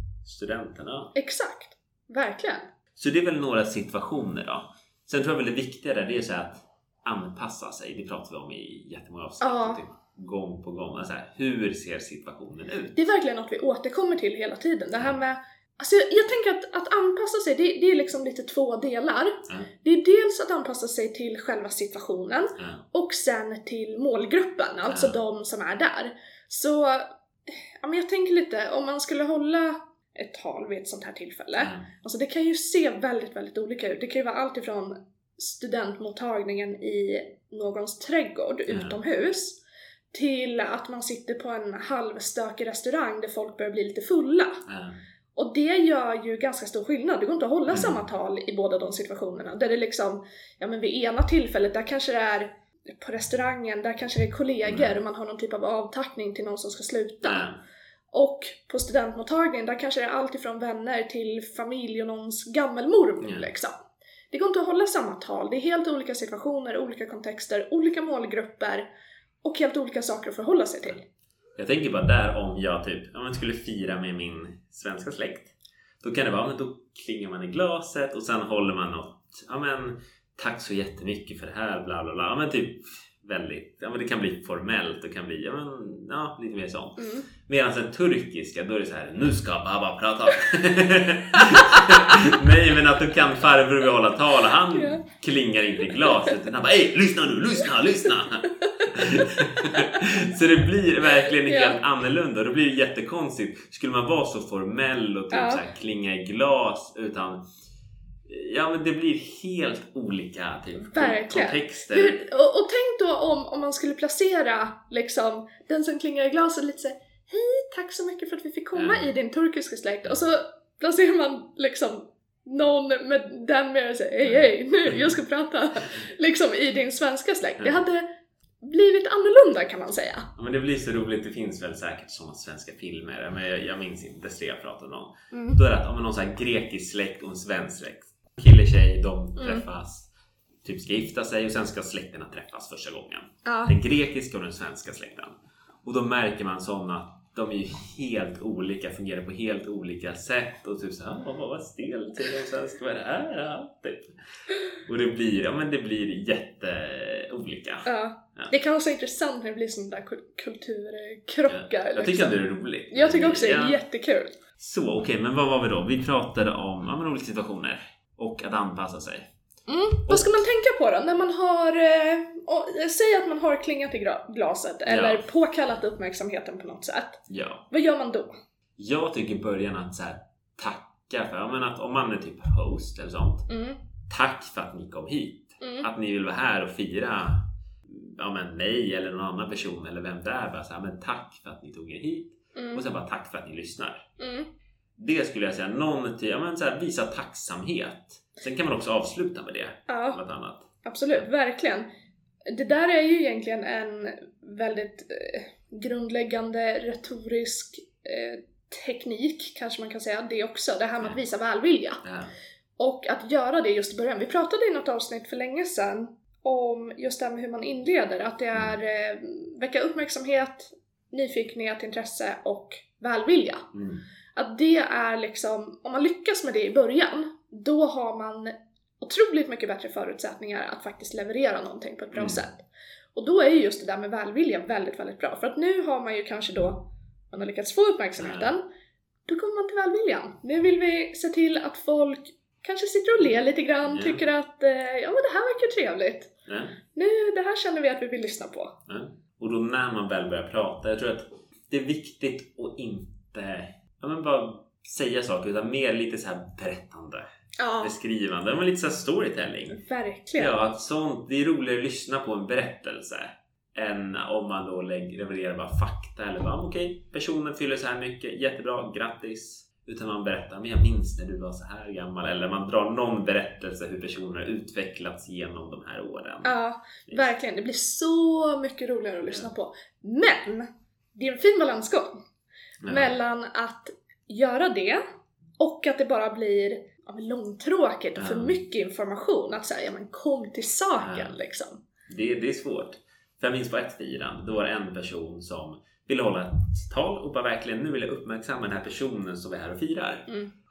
studenterna. Exakt, verkligen. Så det är väl några situationer då. Sen tror jag väl det viktiga där, det är så här att anpassa sig. Det pratar vi om i jättemånga avsnitt. Ja. Typ gång på gång. Alltså här, hur ser situationen ut? Det är verkligen något vi återkommer till hela tiden. Det här med... Alltså jag, jag tänker att, att anpassa sig, det, det är liksom lite två delar. Ja. Det är dels att anpassa sig till själva situationen Ja. och sen till målgruppen, alltså Ja. de som är där. Så ja, men jag tänker lite, om man skulle hålla ett tal vid ett sånt här tillfälle, Ja. alltså det kan ju se väldigt, väldigt olika ut. Det kan ju vara allt ifrån studentmottagningen i någons trädgård Ja. utomhus till att man sitter på en halvstökig restaurang där folk börjar bli lite fulla. Ja. Och det gör ju ganska stor skillnad. Det går inte att hålla Mm. samma tal i båda de situationerna. Där det liksom, ja men vid ena tillfället, där kanske det är på restaurangen, där kanske det är kollegor Mm. och man har någon typ av avtackning till någon som ska sluta. Ja. Och på studentmottagningen, där kanske det är allt ifrån vänner till familj och någons gammelmormor Mm. liksom. Det går inte att hålla samma tal. Det är helt olika situationer, olika kontexter, olika målgrupper och helt olika saker att förhålla sig till. Jag tänker bara där om jag typ om jag skulle fira med min svenska släkt. Då kan det vara, men då klingar man i glaset och sen håller man något. Ja men tack så jättemycket för det här bla bla bla. Ja men typ väldigt, ja men det kan bli formellt och kan bli, ja men ja lite mer sånt. Mm. Medan den turkiska då är det så här, nu ska Baba prata. Nej men att då kan farbror hålla tal och han Ja. klingar inte i glaset utan han bara Ey, lyssna nu, lyssna, lyssna! så det blir verkligen Ja. helt annorlunda och då blir det jättekonstigt. Skulle man vara så formell och typ Ja. så här, klinga i glas utan Ja men det blir helt olika typ, Verkligen. kontexter. Hur, och, och tänk då om, om man skulle placera liksom, den som klingar i glaset lite såhär Hej, tack så mycket för att vi fick komma Ja. i din turkiska släkt och så placerar man liksom någon med den med och säger hej hej nu, jag ska prata liksom i din svenska släkt. Det Ja. hade blivit annorlunda kan man säga. Ja, men det blir så roligt. Det finns väl säkert sådana svenska filmer. Men jag, jag minns inte. Destrea pratade om någon. Mm. Då är det att om någon så här grekisk släkt och en svensk släkt. Kille tjej, de Mm. träffas. Typ ska gifta sig och sen ska släkterna träffas första gången. Ja. Den grekiska och den svenska släkten. Och då märker man sådana att de är ju helt olika, fungerar på helt olika sätt och typ såhär, vad vad stelt, till de svenska, vad är det här? Ja, typ. Och det blir, ja men det blir jätteolika. Ja. Ja. Det kan vara så intressant när det blir sådana där kul- kulturkrockar. Jag tycker liksom. att det är roligt. jag tycker också det är Ja. jättekul. Så okej, men vad var vi då? Vi pratade om ja, men olika situationer och att anpassa sig. Vad ska man tänka på då? När man har, eh, och, eh, säg att man har klingat i gra- glaset eller Ja. påkallat uppmärksamheten på något sätt. Ja, Vad gör man då? jag tycker i början att så här, tacka för, ja, men att om man är typ host eller sånt. Mm, Tack för att ni kom hit. mm, Att ni vill vara här och fira ja, men mig eller någon annan person eller vem det är. Bara så här, men tack för att ni tog er hit. mm, Och sen bara tack för att ni lyssnar. mm. Det skulle jag säga, någon till, ja, men så här, visa tacksamhet. Sen kan man också avsluta med det. Ja, Något annat. absolut, verkligen. Det där är ju egentligen en väldigt eh, grundläggande retorisk eh, teknik, kanske man kan säga det också. Det här med att visa välvilja. Ja. Och att göra det just i början. Vi pratade i något avsnitt för länge sedan om just det här med hur man inleder. Att det är eh, väcka uppmärksamhet, nyfikenhet, intresse och välvilja. Mm. Att det är liksom, om man lyckas med det i början, då har man otroligt mycket bättre förutsättningar att faktiskt leverera någonting på ett bra Mm. sätt. Och då är ju just det där med välvilja väldigt, väldigt bra. För att nu har man ju kanske då, man har lyckats få uppmärksamheten, då kommer man till välviljan. Nu vill vi se till att folk kanske sitter och ler lite grann, Ja. tycker att eh, ja, men det här verkar trevligt. Ja. Nu, det här känner vi att vi vill lyssna på. Och då när man väl börjar prata, jag tror att det är viktigt att inte ja, men bara säga saker utan mer lite så här berättande, Ja, beskrivande, men lite så här storytelling. verkligen. Ja, att sånt, det är roligare att lyssna på en berättelse än om man då lägger- levererar bara fakta eller bara "Ah, okej, personen fyller så här mycket, jättebra, grattis. Utan man berättar, men jag minns när du var så här gammal. Eller man drar någon berättelse hur personer har utvecklats genom de här åren. Ja, Yes. verkligen. Det blir så mycket roligare att lyssna på. Men! Det är en fin balansgång Ja. mellan att göra det och att det bara blir ja, men långtråkigt och för Ja. mycket information. Att säga ja, men kom till saken Ja. liksom. Det, det är svårt. För jag minns på ett firande, då var det en person som ville hålla ett tal och bara verkligen nu vill jag uppmärksamma den här personen som är här och firar. Mm.